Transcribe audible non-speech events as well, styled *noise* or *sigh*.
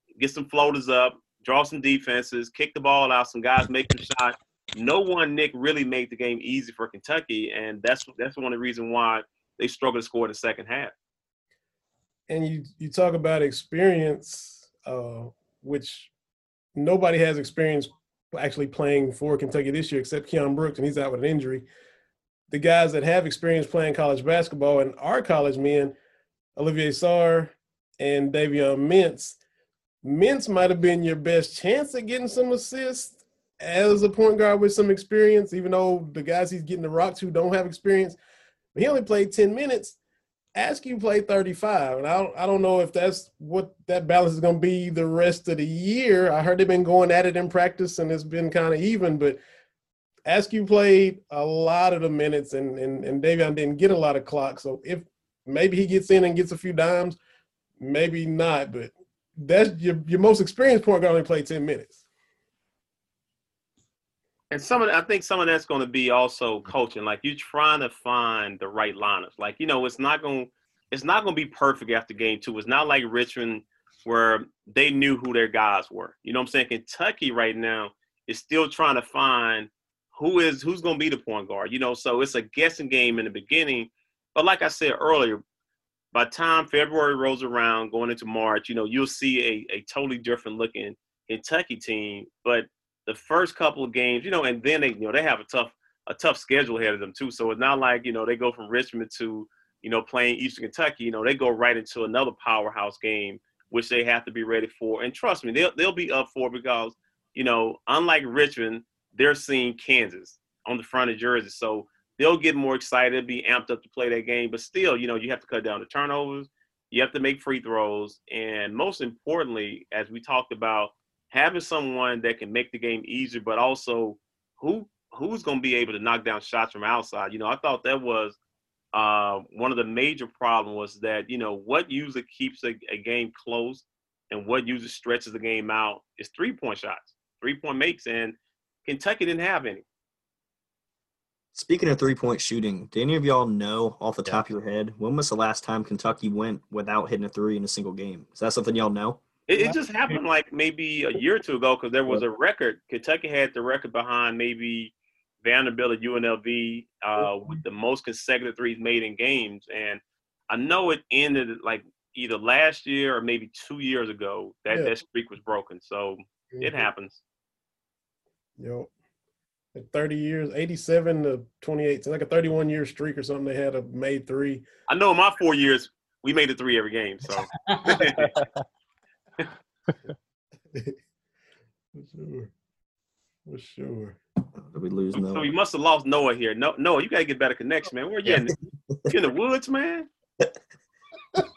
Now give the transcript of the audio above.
get some floaters up, draw some defenses, kick the ball out, some guys make some shots. No one, Nick, really made the game easy for Kentucky, and that's that's one of the reasons why they struggled to score in the second half and you you talk about experience, uh, which nobody has experience actually playing for Kentucky this year except Keion Brooks, and he's out with an injury. The guys that have experience playing college basketball and are college men, Olivier Sarr and Davion Mintz. Mintz might have been your best chance at getting some assists as a point guard with some experience, even though the guys he's getting the rock to don't have experience. But he only played 10 minutes Askew played 35, and I don't, I don't know if that's what that balance is going to be the rest of the year. I heard they've been going at it in practice, and it's been kind of even. But Askew played a lot of the minutes, and and and Davion didn't get a lot of clock. So if maybe he gets in and gets a few dimes, maybe not. But that's your your most experienced point guard only played 10 minutes. And some of I think some of that's going to be also coaching. Like you're trying to find the right lineups. Like you know, it's not going it's not going to be perfect after game two. It's not like Richmond where they knew who their guys were. You know what I'm saying? Kentucky right now is still trying to find who is who's going to be the point guard. You know, so it's a guessing game in the beginning. But like I said earlier, by time February rolls around, going into March, you know, you'll see a, a totally different looking Kentucky team. But the first couple of games, you know, and then they, you know, they have a tough a tough schedule ahead of them too. So it's not like you know they go from Richmond to you know playing Eastern Kentucky. You know, they go right into another powerhouse game, which they have to be ready for. And trust me, they'll they'll be up for because you know, unlike Richmond, they're seeing Kansas on the front of Jersey, so they'll get more excited, be amped up to play that game. But still, you know, you have to cut down the turnovers. You have to make free throws, and most importantly, as we talked about having someone that can make the game easier, but also who who's going to be able to knock down shots from outside. You know, I thought that was uh, one of the major problems was that you know what usually keeps a, a game close and what usually stretches the game out is three point shots, three point makes, and Kentucky didn't have any. Speaking of three point shooting, do any of y'all know off the top of your head when was the last time Kentucky went without hitting a three in a single game? Is that something y'all know? It, it just happened like maybe a year or two ago because there was a record. Kentucky had the record behind maybe Vanderbilt at UNLV uh, with the most consecutive threes made in games, and I know it ended like either last year or maybe two years ago that Yeah. that streak was broken. So it Mhm. happens. Yo, at 30 years, 87 to 28, it's like a 31 year streak or something. They had a made three. I know in my four years we made it three every game. So *laughs* *laughs* sure. For sure. Did we lose so we must have lost Noah here. No, Noah, you gotta get better connection, man. Where you in? You in the woods, man? *laughs*